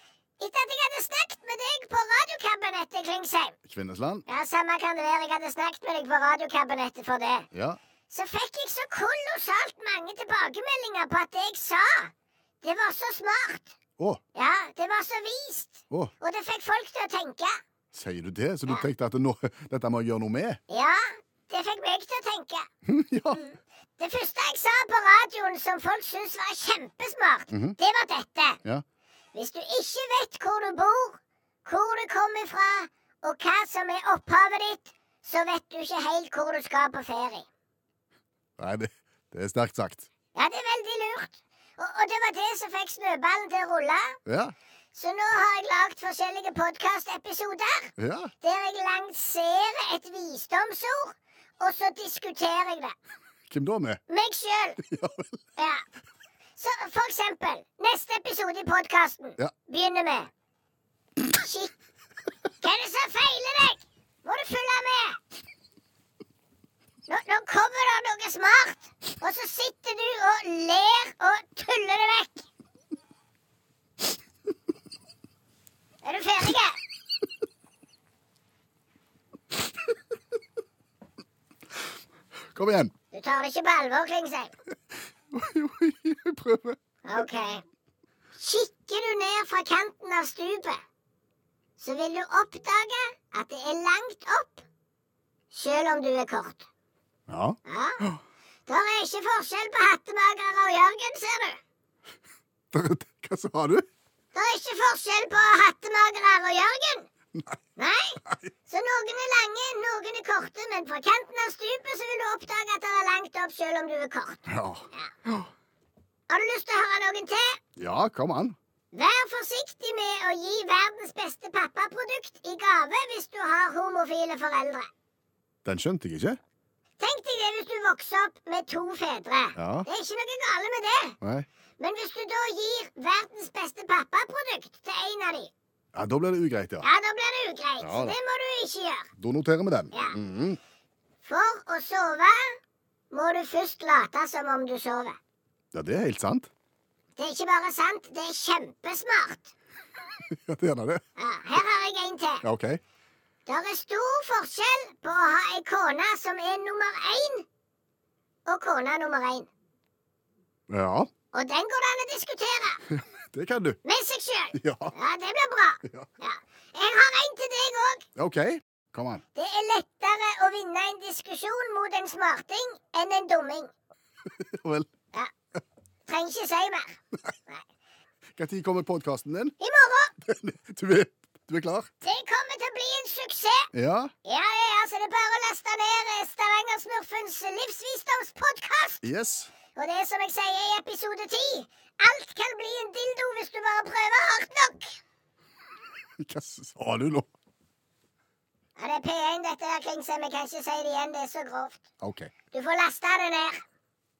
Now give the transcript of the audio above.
Etter at jeg hadde snakket med deg på radiokabinettet, Klingsheim Kvinnesland. Ja, samme kan det være, jeg hadde snakket med deg på radiokabinettet for det. Ja. Så fikk jeg så kolossalt mange tilbakemeldinger på at det jeg sa, det var så smart. Å, Ja, det var så vist. å, Og det fikk folk til å tenke. sier du det? Så du tenkte at nå, dette må jeg gjøre noe med? Ja, det fikk meg til å tenke. ja. Det første jeg sa på radioen som folk syntes var kjempesmart, det var dette. ja. Hvis du ikke vet hvor du bor, hvor du kommer fra, og hva som er opphavet ditt, så vet du ikke helt hvor du skal på ferie. Nei, det, det er sterkt sagt. Ja, det er veldig lurt. Og, og det var det som fikk snøballen til å rulle. Ja. Så nå har jeg lagd forskjellige podkastepisoder Ja. der jeg lanserer et visdomsord, og så diskuterer jeg det. Hvem da med? Meg sjøl. Ja vel. Ja. Så for eksempel, neste episode i podkasten Ja. begynner med Shit. Hva er det som feiler deg? Må du følge med? Nå, nå kommer det noe smart, og så sitter du og ler og tuller det vekk. Er du ferdig? Kom igjen. Du tar det ikke på alvor, Klingsheim. Jeg prøver. Ok. Kikker du ned fra kanten av stupet, så vil du oppdage at det er langt opp, selv om du er kort. Ja. Ja. Der er ikke forskjell på hattemagere og Jørgen, ser du. Hva sa du? Der er ikke forskjell på hattemagere og Jørgen. Nei. Nei? Så noen er lange, noen er korte, men fra kanten av stupet så vil du oppdage at det er langt opp, selv om du er kort. Ja. Har du lyst til å høre noen til? Ja, kom an. Vær forsiktig med å gi verdens beste pappaprodukt i gave hvis du har homofile foreldre. Den skjønte jeg ikke. Tenk deg det hvis du vokser opp med to fedre. Ja. Det er ikke noe gale med det. Nei. Men hvis du da gir verdens beste pappaprodukt til en av dem, Ja, Da blir det ugreit, ja. ja, da blir det ugreit. Ja da. det må du ikke gjøre. Da noterer vi den. Ja. Mhm. For å sove må du først late som om du sover. Ja, det er helt sant. Det er ikke bare sant, det er kjempesmart. Ja, det er da det. Ja, her har jeg en til. Ja, OK. Det er stor forskjell på å ha ei kone som er nummer én, og kona nummer én. Ja, Og den går det an å diskutere det kan du. med seg sjøl. Ja. Ja, det blir bra. Ja. Ja. Jeg har en til deg òg. OK. Kom an. Det er lettere å vinne en diskusjon mot en smarting enn en dumming. Ja vel. Trenger ikke si mer. Når kommer podkasten din? I morgen. Du er, du er klar? Det kommer til å bli en suksess. Ja? Ja, ja, altså, det er bare å laste ned eh, Stavangersmurfens livsvisdomspodkast. Yes. Og det er som jeg sier i episode ti, alt kan bli en dildo hvis du bare prøver hardt nok. Hva sa du nå? Ja, det er P1 dette her, Klingsheim. Jeg kan ikke si det igjen, det er så grovt. OK. Du får laste det ned.